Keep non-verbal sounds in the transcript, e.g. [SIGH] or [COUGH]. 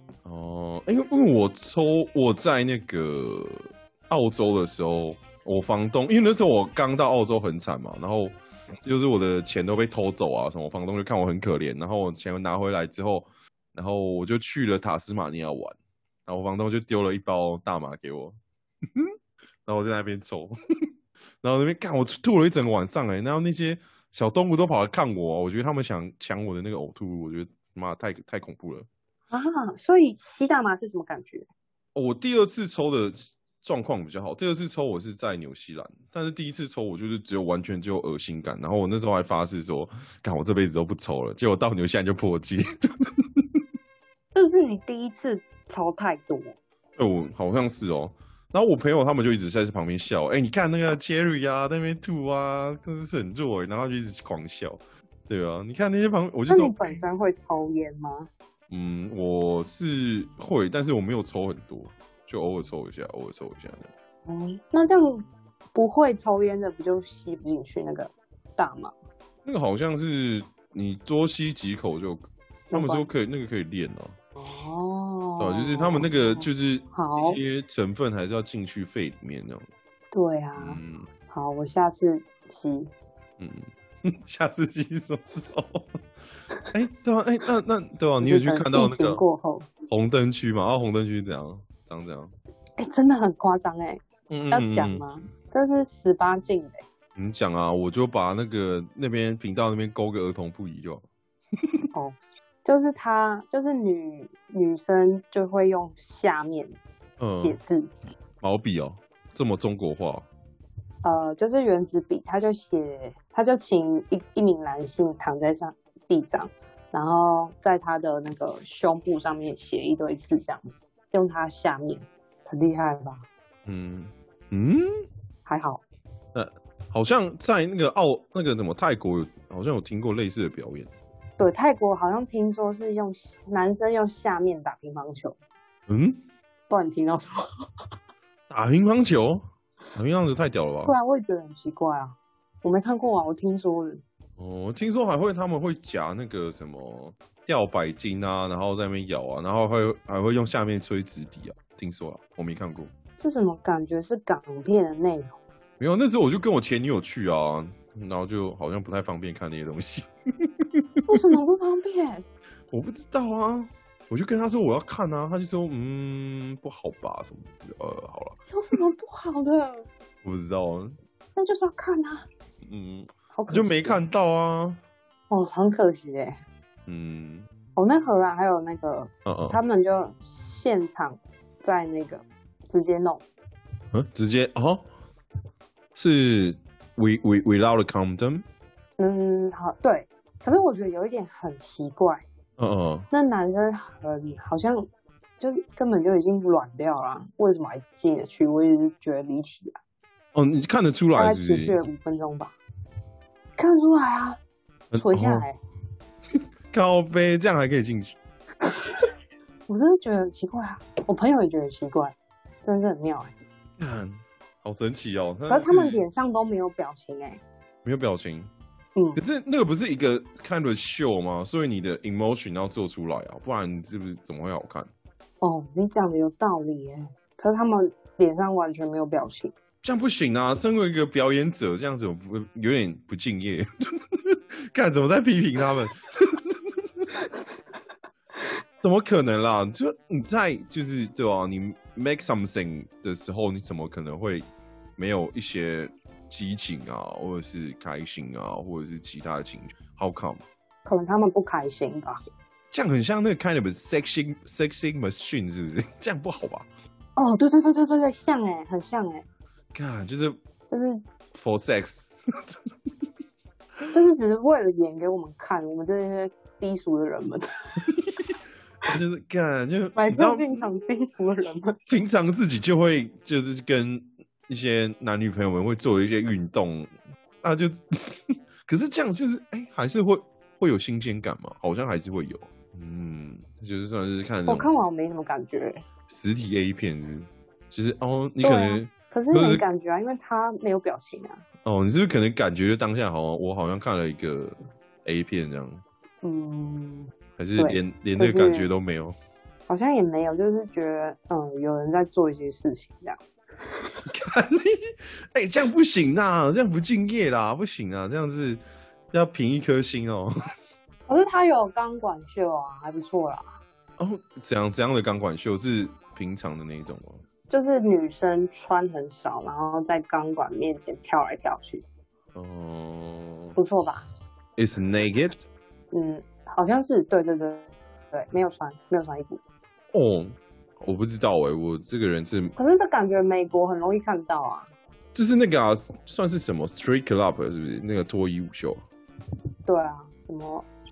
哦，因为因为我抽我在那个澳洲的时候，我房东因为那时候我刚到澳洲很惨嘛，然后就是我的钱都被偷走啊什么，我房东就看我很可怜，然后我钱拿回来之后，然后我就去了塔斯马尼亚玩，然后我房东就丢了一包大麻给我， [LAUGHS] 然后我在那边抽， [LAUGHS] 然后那边干我吐了一整个晚上哎、然后那些小动物都跑来看我啊、我觉得他们想抢我的那个呕吐物，我觉得妈太太恐怖了。啊，所以吸大麻是什么感觉？哦我第二次抽的状况比较好，第二次抽我是在纽西兰，但是第一次抽我就是只有完全只有恶心感，然后我那时候还发誓说，干我这辈子都不抽了，结果到纽西兰就破戒，这是你第一次抽太多， [LAUGHS] 对我好像是哦。然后我朋友他们就一直在旁边笑，哎、你看那个 Jerry 啊，在那边吐啊，真的是很弱欸，然后就一直狂笑，对啊，你看那些旁，我就那说你，本身会抽烟吗？嗯，我是会，但是我没有抽很多，就偶尔抽一下，偶尔抽一下这样。嗯，那这样不会抽烟的不就吸不进去那个大麻？那个好像是你多吸几口就，他们说可以，那个可以练哦、哦，对啊、就是他们那个就是好一些成分还是要进去肺里面这样。对啊，嗯好，我下次吸。嗯， [LAUGHS] 下次吸什么时候？哎、对啊，哎、那那对啊，你有去就是看到疫那情个过后，红灯区嘛？啊，红灯区怎样？长怎样？哎、真的很夸张哎，嗯要讲？嗯嗯吗？这是十八禁的、嗯你讲啊，我就把那个那边频道那边勾个儿童不宜就好。就是他就是女女生就会用下面写嗯，字，毛笔哦，这么中国话呃，就是原子笔，他就写，他就请一一名男性躺在上地上，然后在他的那个胸部上面写一堆字，这样子，用他下面，很厉害吧？哦，嗯嗯。还好，好像在那个澳那个什么泰国有，好像有听过类似的表演。对，泰国好像听说是用男生用下面打乒乓球，嗯，不然你听到什么？打乒乓球，打乒乓球太屌了吧？对啊，我也觉得很奇怪啊，我没看过啊，我听说的。哦，听说还会他们会夹那个什么吊百斤啊，然后在那边咬啊，然后还会还会用下面吹直笛啊。听说啊，我没看过。这怎么感觉是港片的内容？没有，那时候我就跟我前女友去啊，然后就好像不太方便看那些东西。 [LAUGHS] 为什么不方便？ [LAUGHS] 我不知道啊，我就跟她说我要看啊，她就说嗯不好吧什么的，呃好了，有什么不好的？我不知道啊，那就是要看啊，嗯好可惜就没看到啊，哦，很可惜哎。嗯。哦，那荷兰还有那个，嗯嗯，他们就现场在那个直接弄，嗯直接哦，是 we we without a condom，嗯，好，对。可是我觉得有一点很奇怪，嗯嗯，那男生很好像就根本就已经软掉了啊，为什么还进得去？我也是觉得离奇啊。哦，你看得出大来概是持不续是了？五分钟吧，看得出来啊，嗯垂下哦来。靠背，这样还可以进去？我真的觉得很奇怪啊，我朋友也觉得很奇怪，真的是很妙哎、看，好神奇哦！可是他们是脸上都没有表情哎、没有表情，嗯可，是那个不是一个 kind of show 吗？所以你的 emotion 要做出来啊，不然你是不是怎么会好看？哦，你讲的有道理哎、可是他们脸上完全没有表情，这样不行啊！身为一个表演者，这样子我不有点不敬业， [LAUGHS] 看怎么在批评他们？ [LAUGHS] 怎么可能啦？就你在就是对啊，你 make something 的时候，你怎么可能会没有一些激情啊，或者是开心啊，或者是其他的情绪？How come？可能他们不开心吧。这样很像那个 kind of a sexy sexy machine，是不是？这样不好吧？哦，对对对对对对，像哎、很像哎、看，就是就是 for sex，就是只是为了演给我们看，我们这些低俗的人们，就是看，就买你知道票进场低俗的人们，平常自己就会就是跟一些男女朋友们会做一些运动，那 [LAUGHS] 就可是这样就是哎、还是会会有新鲜感嘛？好像还是会有，嗯，就是算是看那种我看完我没什么感觉，欸实体 A 片是不是，其实哦，你对可啊能、可是不是没感觉啊，因为他没有表情啊。哦，你是不是可能感觉当下好像我好像看了一个 A 片这样，嗯，还是对连连就那个感是觉都没有？好像也没有，就是觉得嗯，有人在做一些事情这样。 [LAUGHS] 看你，哎、这样不行啦，这样不敬业啦，不行啊，这样子要评一颗星哦。可是他有钢管秀啊，还不错啦。哦，怎样怎样的钢管秀是平常的那一种吗？就是女生穿很少，然后在钢管面前跳来跳去，哦、不错吧？ i t s naked。嗯，好像是，对对对对，没有穿，没有穿衣服。哦，我不知道哎、我这个人是可是这感觉美国很容易看到啊。就是那个啊，算是什么 street club 是不是？那个脱衣舞秀。对啊，什么，